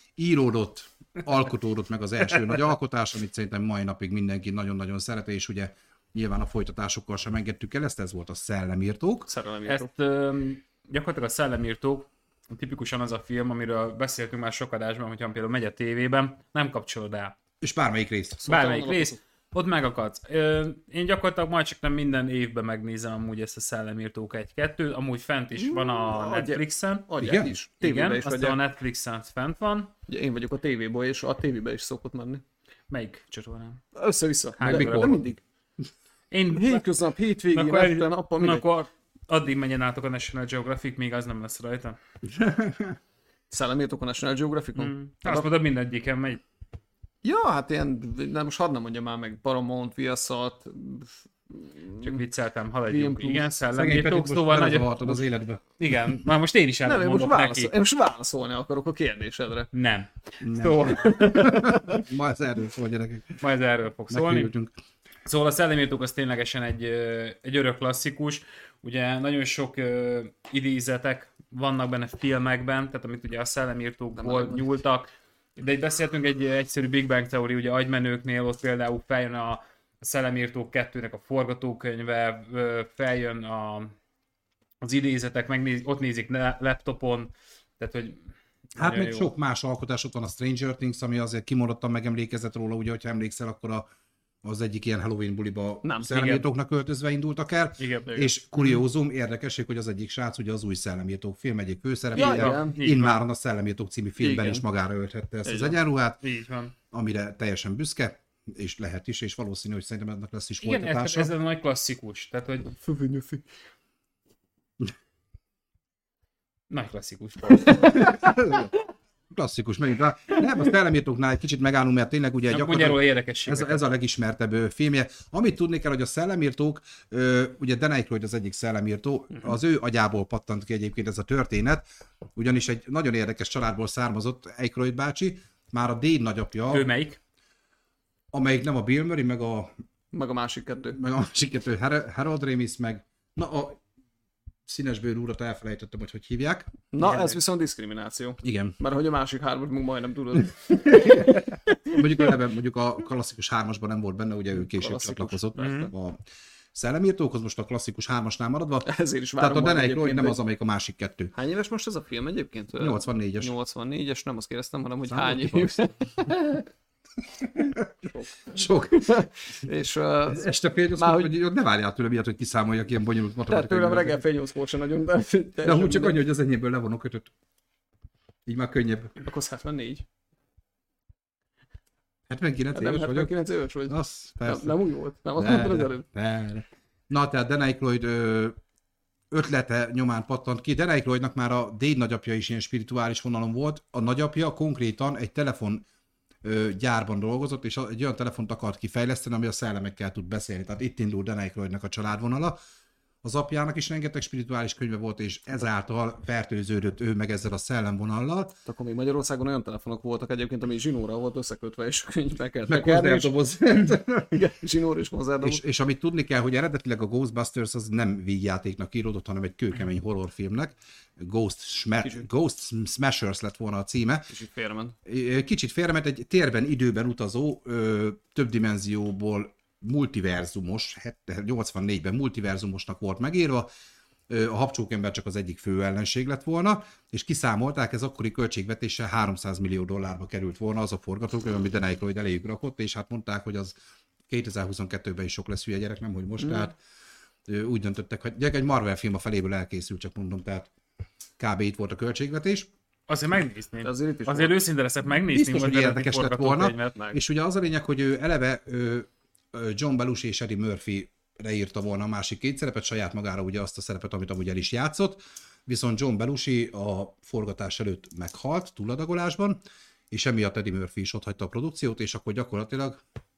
íródott, alkotódott meg az első nagy alkotás, amit szerintem mai napig mindenki nagyon-nagyon szeret, és ugye nyilván a folytatásokkal sem engedtük el ezt, ez volt a Szellemírtók. szerelem írtó. Ezt öm, gyakorlatilag a szellemírtók, tipikusan az a film, amiről beszéltünk már sok adásban, hogyha például megy a tévében, nem kapcsolod el. És bármelyik rész. Bármelyik Szóval rész, ott megakadsz. Ö, Én gyakorlatilag majd csak nem minden évben megnézem amúgy ezt a szellemírtók egy-kettőt, amúgy fent is van a adja. Netflixen. Adják Igen? is. Igen, Tévébe is aztán a adják. Netflixen fent van. Ugye Én vagyok a tévéból, és a tévébe is szokott menni. Melyik csatornán? Össze-vissza. Hát, de, mikor? de mindig. Én Hétköznap, hétvégén, akkor, este, nappal, akkor, mindegy. akkor addig menjen át a National Geographic, még az nem lesz rajta. Szellemírtók a National Geographicon? Mm. Azt mondod, mindegyiken megy. Ja, hát ilyen, nem most hadd nem mondjam már meg, Paramount, Viaszat, Hmm. Csak vicceltem, Film haladjunk. Plus. Igen, Szegény Petit szellemírtók, most szóval nagyon... belezavartad az életbe. Igen, már most én is nem, én most, elmondok válaszol, neki. én most válaszolni akarok a kérdésedre. Nem. Szóval, Ma ez erről szól, gyerekek. majd erről fog szólni. Megkülültünk. Szóval a szellemírtók az ténylegesen egy, ö, egy örök klasszikus, ugye nagyon sok ö, idézetek vannak benne filmekben, tehát amit ugye a szellemírtókból nyúltak, de itt beszéltünk egy ö, egyszerű Big Bang teóri, ugye agymenőknél ott például feljön a, a szellemírtók kettőnek a forgatókönyve, ö, feljön a, az idézetek, megnéz, ott nézik le- laptopon, tehát hogy Hát nagyon meg jó. sok más alkotás, ott van a Stranger Things, ami azért kimondottan megemlékezett róla, ugye, hogyha emlékszel, akkor a, az egyik ilyen Halloween buliba Nem, szellemírtóknak költözve indultak el, Igen, igen. és kuriózum, érdekesség, hogy az egyik srác ugye az új szellemírtók film egyik Ja, főszereplője, igen, így immáron a szellemírtók című filmben Igen. is magára ölthette ezt az Igen. egyenruhát, így van. amire teljesen büszke, és lehet is, és valószínű, hogy szerintem ennek lesz is Igen, ez, folytatása. ez a nagy klasszikus, tehát hogy nagy klasszikus. Klasszikus, megint rá. Nem, a szellemírtóknál egy kicsit megállunk, mert tényleg ugye Mondj gyakorlatilag erről érdekesség. ez, a- ez a legismertebb ö, filmje. Amit tudni kell, hogy a szellemírtók, ö, ugye Dan Aykroyd az egyik szellemírtó, az ő agyából pattant ki egyébként ez a történet, ugyanis egy nagyon érdekes családból származott Aykroyd bácsi, már a déd nagyapja, Ő melyik? amelyik nem a Bill Murray, meg a, Meg a másik kettő. meg a másik kettő, Har- Harold Ramis, meg na a színesbőr úrat elfelejtettem, hogy hogy hívják. Na, ez viszont diszkrimináció. Igen. Mert hogy a másik hármat meg majdnem Hm. tudod. Mondjuk, eleve, mondjuk a klasszikus hármasban nem volt benne, ugye ő később Klasszikus, csatlakozott a szellemírtókhoz, most a klasszikus hármasnál maradva. Ezért is várom. Tehát a majd Dan Aykroyd egyébként, nem hogy- az, amelyik a másik kettő. Hány éves most ez a film egyébként? 84-es. 84-es, nem azt kérdeztem, hanem hogy Számolni hány éves. fogsz. Sok. És uh, Este fél nyolc, Már hogy... hogy- hogy ne várjál tőlem ilyet, hogy kiszámoljak ilyen bonyolult tehát matematikai. tőlem reggel művelet. fél nyolc volt se nagyon, de... De amúgy csak annyi, hogy az enyémből levonok ötöt. Így már könnyebb. Akkor 74. Hát 79 nem Hát éves vagyok. 79 éves vagy. Az, Nem, persze. nem úgy volt. Nem, azt Ne, mondtad az előbb. ne, ne. Na, tehát Dan Aykroyd ö, ötlete nyomán pattant ki. Dan Aykroydnak már a déd nagyapja is ilyen spirituális vonalon volt. A nagyapja konkrétan egy telefon ö, gyárban dolgozott, és egy olyan telefont akart kifejleszteni, ami a szellemekkel tud beszélni. Tehát itt indul Dan Aykroydnak a családvonala. Az apjának is rengeteg spirituális könyve volt, és ezáltal fertőződött ő meg ezzel a szellemvonallal. Hát Akkor még Magyarországon olyan telefonok voltak egyébként, ami zsinóra volt összekötve, és könyvbe kellett Meg tekerni, és- konzervdoboz. Igen, zsinór és konzervdob. És, és amit tudni kell, hogy eredetileg a Ghostbusters az nem vígjátéknak íródott, hanem egy kőkemény horrorfilmnek. Ghost, Sma- Ghost Smashers lett volna a címe. Kicsit félrement. Ö, Kicsit félremet, egy térben, időben utazó, ö, több dimenzióból multiverzumos, het- 84-ben multiverzumosnak volt megírva, Ö, a habcsókember csak az egyik fő ellenség lett volna, és kiszámolták, ez akkori költségvetéssel 300 millió dollárba került volna az a forgatókönyv, amit Dan Aykroyd eléjük rakott, és hát mondták, hogy az 2022-ben is sok lesz hülye gyerek, nem hogy most, tehát ö, úgy döntöttek, hogy gyerek, egy Marvel film a feléből elkészült, csak mondom, tehát kb. itt volt a költségvetés. Azért megnézném. De azért itt is Azért volt. őszinte leszek, megnézni. Biztos, hogy érdekes lett volna. meg. És ugye az a lényeg, hogy ő eleve ő, ö, John Belushi és Eddie Murphy leírta volna a másik két szerepet, saját magára ugye azt a szerepet, amit amúgy el is játszott, viszont John Belushi a forgatás előtt meghalt túladagolásban, és emiatt Eddie Murphy is ott hagyta a produkciót, és akkor gyakorlatilag